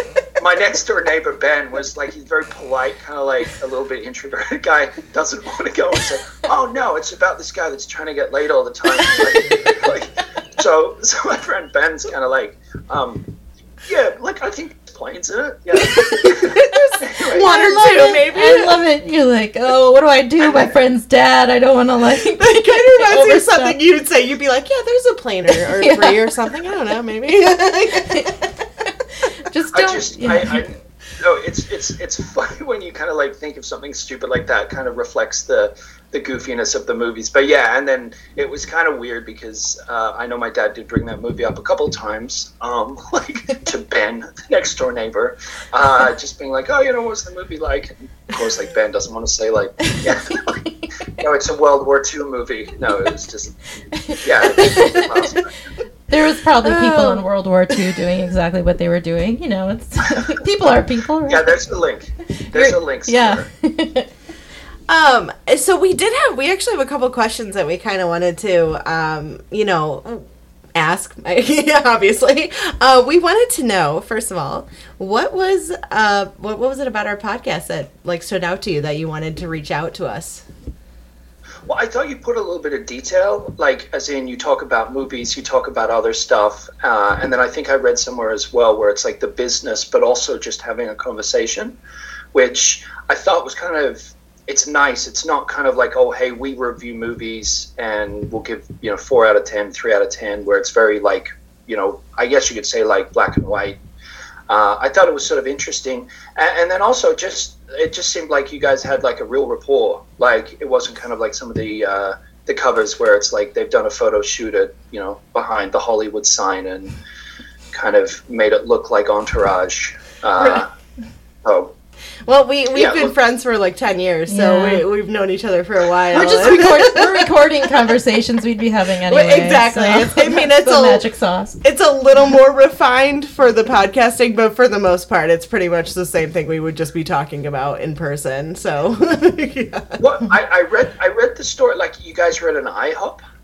my next door neighbor Ben was like he's very polite, kind of like a little bit introverted guy. Doesn't want to go and say, "Oh no, it's about this guy that's trying to get laid all the time." Like, like, so, so my friend Ben's kind of like, um, "Yeah, like I think there's planes in it." Yeah. Anyway, One or two, it. maybe. I love it. You're like, oh, what do I do? My friend's dad. I don't want to like. It kind of reminds me of something you'd say. You'd be like, "Yeah, there's a plane or, or Yeah. three or something. I don't know, maybe." Just I don't. just, yeah. I, I, no, it's it's it's funny when you kind of like think of something stupid like that. Kind of reflects the the goofiness of the movies. But yeah, and then it was kind of weird because uh, I know my dad did bring that movie up a couple times, um, like to Ben, the next door neighbor, uh, just being like, "Oh, you know, what's the movie like?" And of course, like Ben doesn't want to say like, "Yeah, no, it's a World War II movie." No, it was just yeah. My was probably people in World War II doing exactly what they were doing. You know, it's people are people. Right? Yeah, there's a link. There's a link. Yeah. Um, so we did have we actually have a couple questions that we kind of wanted to um, you know, ask. yeah, obviously, uh, we wanted to know first of all, what was uh, what, what was it about our podcast that like stood out to you that you wanted to reach out to us? Well, I thought you put a little bit of detail, like as in you talk about movies, you talk about other stuff, uh, and then I think I read somewhere as well where it's like the business, but also just having a conversation, which I thought was kind of it's nice. It's not kind of like, oh, hey, we review movies and we'll give, you know, four out of ten, three out of 10, where it's very like, you know, I guess you could say like black and white. Uh, I thought it was sort of interesting. And, and, then also just, it just seemed like you guys had like a real rapport. Like it wasn't kind of like some of the, uh, the covers where it's like they've done a photo shoot at, you know, behind the Hollywood sign and kind of made it look like entourage. Uh, oh, well, we we've yeah, been well, friends for like ten years, so yeah. we we've known each other for a while. We're just recording, we're recording conversations we'd be having anyway. Exactly. So I mean, it's a magic sauce. It's a little more refined for the podcasting, but for the most part, it's pretty much the same thing we would just be talking about in person. So, yeah. Well, I, I read I read the story. Like you guys read an IHOP.